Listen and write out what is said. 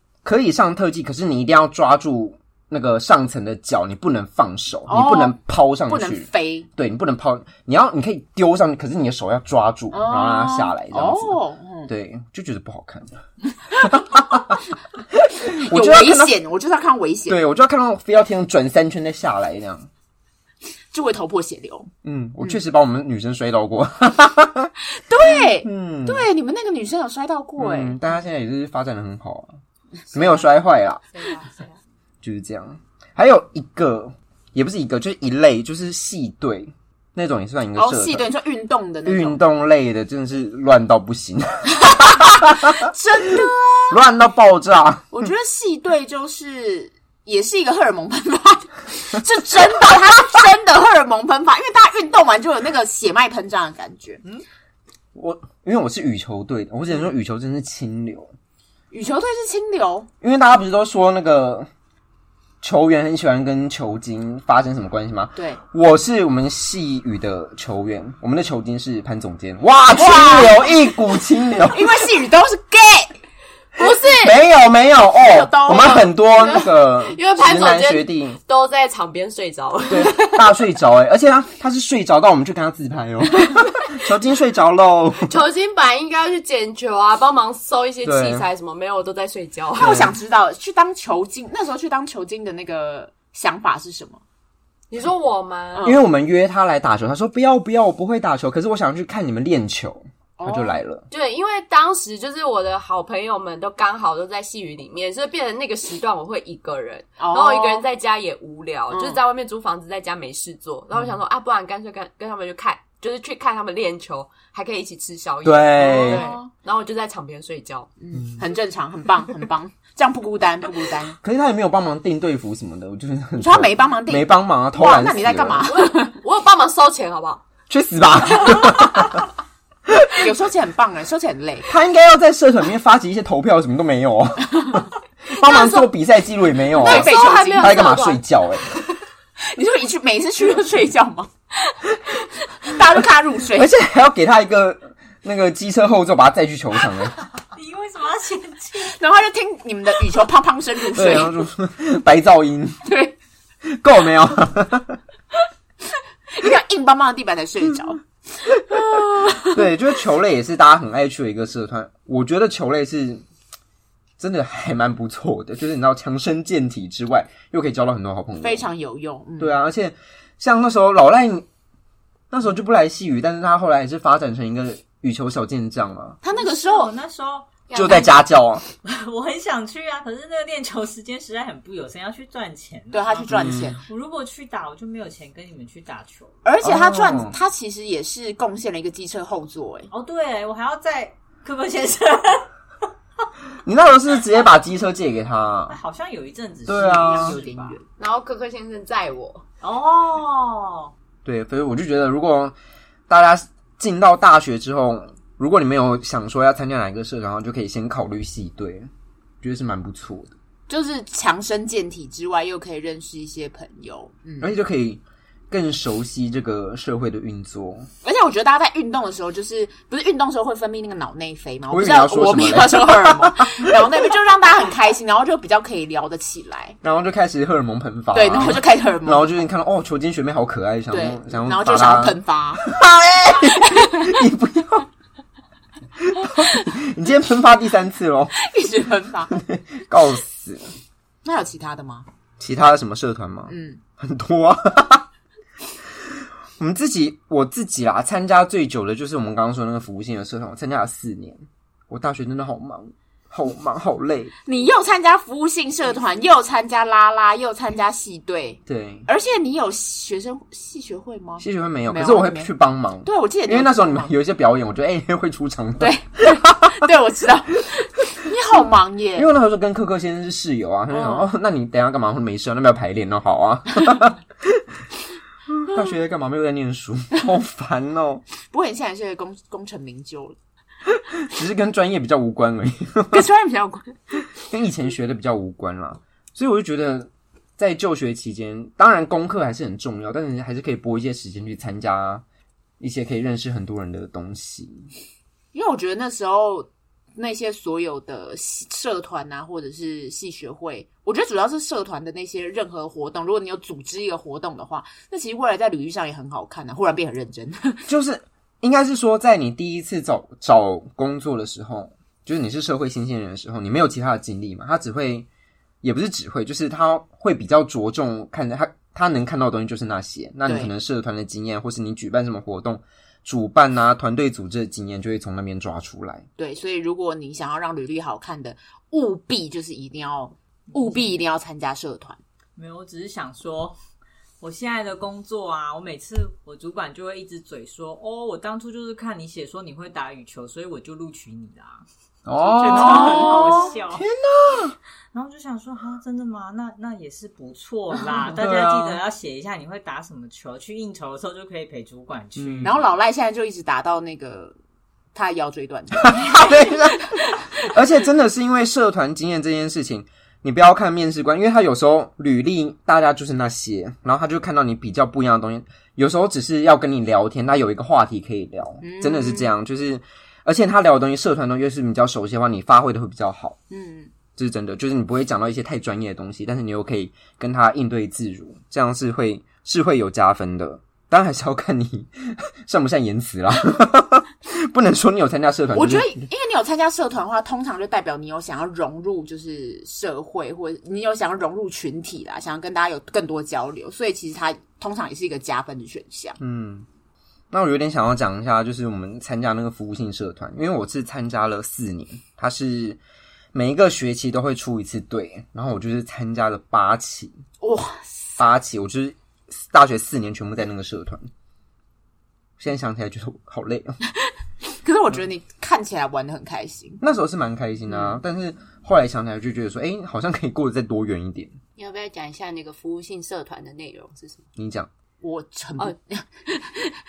可以上特技，可是你一定要抓住那个上层的脚，你不能放手，哦你不能抛上不能去，飞，对你不能抛，你要你可以丢上去，可是你的手要抓住，然后让它下来这样子。哦，嗯对，就觉得不好看。我有就要看到危，险，我就是要看危险，对我就要看到飞到天上转三圈再下来那样。就会头破血流。嗯，我确实把我们女生摔到过。对、嗯，对，你们那个女生有摔到过哎、嗯，大家现在也是发展的很好啊，没有摔坏啦，谁啊谁啊 就是这样。还有一个，也不是一个，就是一类，就是系队那种，也算一个然后社戏团。对，你说运动的哦那运种，动类的真的是乱到不行， 真的。乱到爆炸。我觉得戏队就是也是一个荷尔蒙喷发，是真的，它是真的荷尔蒙喷发，因为大家运动完就有那个血脉喷张的感觉。我因为我是羽球队的，我只能说羽球真是清流。羽球队是清流，因为大家不是都说那个球员很喜欢跟球精发生什么关系吗？对，我是我们系羽的球员，我们的球精是潘总监。哇，清流一股清流，因为戏女都是 gay，不是没有没有哦都，我们很多那个啊 因为潘直总监男学弟都在场边睡着了。对大睡着哎、而且他他是睡着到我们去跟他自拍 哦，球精睡着喽。球星版应该要去捡球啊，帮忙收一些对器材什么，没有我都在睡觉。嗯那我想知道去当球精，那时候去当球精的那个想法是什么？你说我吗？因为我们约他来打球，他说不要不要，我不会打球，可是我想去看你们练球。他就来了。对，因为当时就是我的好朋友们都刚好都在细雨里面，所以变成那个时段我会一个人，哦然后我一个人在家也无聊，嗯就是在外面租房子，在家没事做，然后我嗯想说、啊，不然干脆跟跟他们去看，就是去看他们练球，还可以一起吃宵夜。对哦对然后我就在场边睡觉。 嗯，很正常，很棒，很棒，这样不孤单，不孤 单。可是他也没有帮忙订队服什么的，我就是很你说他没帮忙订没帮忙啊，偷哇，懒。那你在 干嘛？？我有帮忙收钱，好不好？去死 吧！有收钱很棒哎，收钱很累。他应该要在社团里面发起一些投票，什么都没 有哦，帮忙做比赛记录也没有哦，那时那候时候还没有他在干嘛社团睡觉、欸？你说一去每一次去都睡觉 吗？大家就看他入睡而，且还要给他一个那个机车后座，把他载去球场、欸。你为什么要前进？然后他就听你们的羽球砰砰声入对，啊 睡。然后说白噪音对，够没有？一定要硬邦邦的地板才睡着。嗯对，就是球类也是大家很爱去的一个社团。我觉得球类是真的还蛮不错的，就是你知道强身健体之外，又可以交到很多好朋友，非常有用。嗯，对啊。而且像那时候老赖，那时候就不来细雨，但是他后来也是发展成一个羽球小健将啊，他 那个时我候那时候就在家教啊。我很想去啊，可是那个练球时间实在很不有限，要去赚钱。对他去赚钱，嗯我如果去打，我就没有钱跟你们去打球。而且他赚哦，他其实也是贡献了一个机车后座。哎，哦，对，我还要在科科先生， 你那时候是不是直接把机车借给他、啊？好像有一阵子是对啊是有点吧远。然后科科先生载我，哦，对，所以我就觉得，如果大家进到大学之后，如果你没有想说要参加哪一个社团，然后就可以先考虑系队，觉得是蛮不错的，就是强身健体之外，又可以认识一些朋友。嗯，而且就可以更熟悉这个社会的运作。而且我觉得大家在运动的时候，就是不是运动的时候会分泌那个脑内啡嘛？我我不以为知你要道，说什么我不嘞知道是荷尔蒙 脑内啡，就让大家很开心，然后就比较可以聊得起来。然后就开始荷尔蒙喷发、啊对，然后就开始荷尔然后蒙，就是你看到哦，球精学妹好可爱，想对，要想然要后就把想她要喷发。 你不要，你今天喷发第三次 喽，一直喷发。告死！那有其他的吗？其他的什么社团吗？嗯，很多、啊。 我们自己，我自己啦，参加最久的就是我们刚刚说那个服务性的社团，我参加了四年。我大学真的好忙，好忙，好累。你又参加服务性社团，又参加啦啦，又参加系队，对，而且你有学生系学会吗？戏剧会没有，哦可没有是我会没有去帮忙，对，我记得因为那时候你们忙有一些表演，我觉得哎、会出场的。对，对，我知道， 你好忙耶因。为那时候跟柯柯先生是室友啊，他就想、嗯哦，那你等一下干嘛？我说没事啊，那边要排练哦，好啊。 大学在干嘛？没有在念书，好烦哦。不过你现在也是功功成名就了，只是跟专业比较无关而已。 跟专业比较有关。跟以前学的比较无关啦，所以我就觉得在就学期间，当然功课还是很重要，但是还是可以拨一些时间去参加一些可以认识很多人的东西。因为我觉得那时候那些所有的系社团啊，或者是系学会，我觉得主要是社团的那些任何活动，如果你有组织一个活动的话，那其实未来在履历上也很好看啊。忽然变很认真，就是应该是说，在你第一次找找工作的时候，就是你是社会新鲜人的时候，你没有其他的经历嘛，他只会也不是只会，就是他会比较着重看着他他能看到的东西就是那些，那你对可能社团的经验，或是你举办什么活动。主办啊，团队组织的经验就会从那边抓出来。对，所以如果你想要让履历好看的，务必就是一定要，务必一定要参加社团。没有，我只是想说，我现在的工作啊，我每次我主管就会一直嘴说，哦，我当初就是看你写说你会打羽球，所以我就录取你啦、觉得哦，很好笑。天哪！ 然后就想说，哈，真的吗？那那也是不 错啦。对大家啊记得要写一下你会打什么球，去应酬的时候就可以陪主管去。嗯然后老赖现在就一直打到那个他的腰椎断掉，而且真的是因为社团经验这件事情，你不要看面试官，因为他有时候履历大家就是那些，然后他就看到你比较不一样的东西，有时候只是要跟你聊天，他有一个话题可以聊，真的是这样，就是而且他聊的东西，社团东西越是比较熟悉的话，你发挥的会比较好，嗯，这是真的，就是你不会讲到一些太专业的东西，但是你又可以跟他应对自如，这样是会是会有加分的。当然还是要看你 善不善言辞啦， 不能说你有参加社团，我就是觉得，因为你有参加社团的话，通常就代表你有想要融入就是社会，或者你有想要融入群体啦，想要跟大家有更多交流，所以其实它通常也是一个加分的选项。嗯，那我有点想要讲一下，就是我们参加那个服务性社团，因为我是参加了四年，它是每一个学期都会出一次队，然后我就是参加了八期，哇，八期，我就是大学四年全部在那个社团。现在想起来觉得我好累啊，可是我觉得你看起来玩的很开心，那时候是蛮开心的、啊，但是后来想起来就觉得说，哎、好像可以过得再多远一点。你要不要讲一下那个服务性社团的内容是什么？你讲，我很不、哦